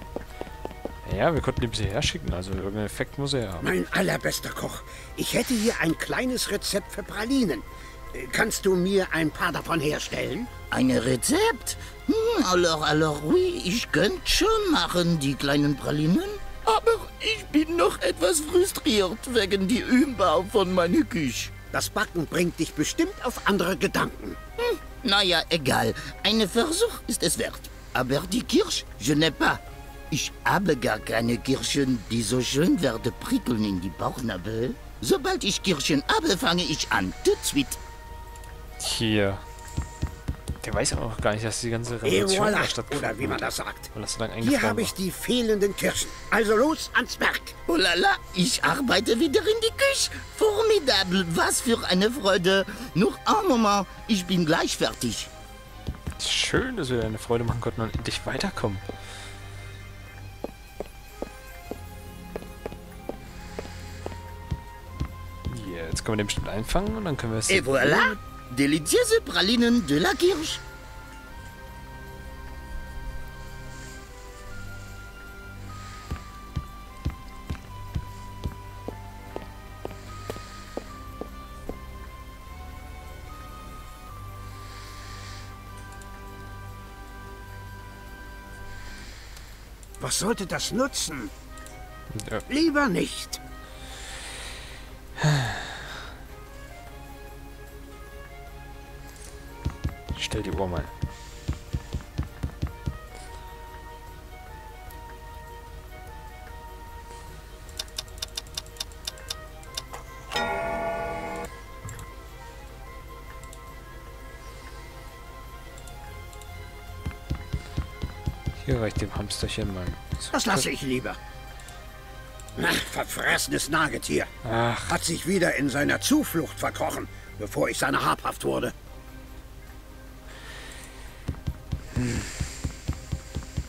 Ja, wir konnten ihm sie herschicken, also irgendeinen Effekt muss er ja haben. Mein allerbester Koch, ich hätte hier ein kleines Rezept für Pralinen. Äh, Kannst du mir ein paar davon herstellen? Ein Rezept? Hm, alors, alors, oui, ich könnte schon machen, die kleinen Pralinen. Aber ich bin noch etwas frustriert wegen die Umbau von meiner Küche. Das Backen bringt dich bestimmt auf andere Gedanken. Naja, egal. Ein Versuch ist es wert. Aber die Kirsch, je n'ai pas. Ich habe gar keine Kirschen, die so schön werden prickeln in die Bauchnabel. Sobald ich Kirschen habe, fange ich an. Suite. Hier. Der weiß aber auch gar nicht, dass die ganze Revolution voilà, da stattgefunden oder wie man das sagt. Hier habe ich die fehlenden Kirschen. Also los ans Werk. Oh la la, ich arbeite wieder in die Küche. Formidable, was für eine Freude. Noch ein Moment, ich bin gleich fertig. Schön, dass wir dir eine Freude machen konnten und endlich weiterkommen. Ja, jetzt können wir den bestimmt einfangen und dann können wir es... Et voilà, délicieuses pralinen de la Kirsch. Was sollte das nutzen? Ja, Lieber nicht. Stell die Uhr mal. Hier reicht dem Hamsterchen mal. Das lasse ich lieber. Ach, verfressenes Nagetier. Ach, Hat sich wieder in seiner Zuflucht verkrochen, bevor ich seine habhaft wurde.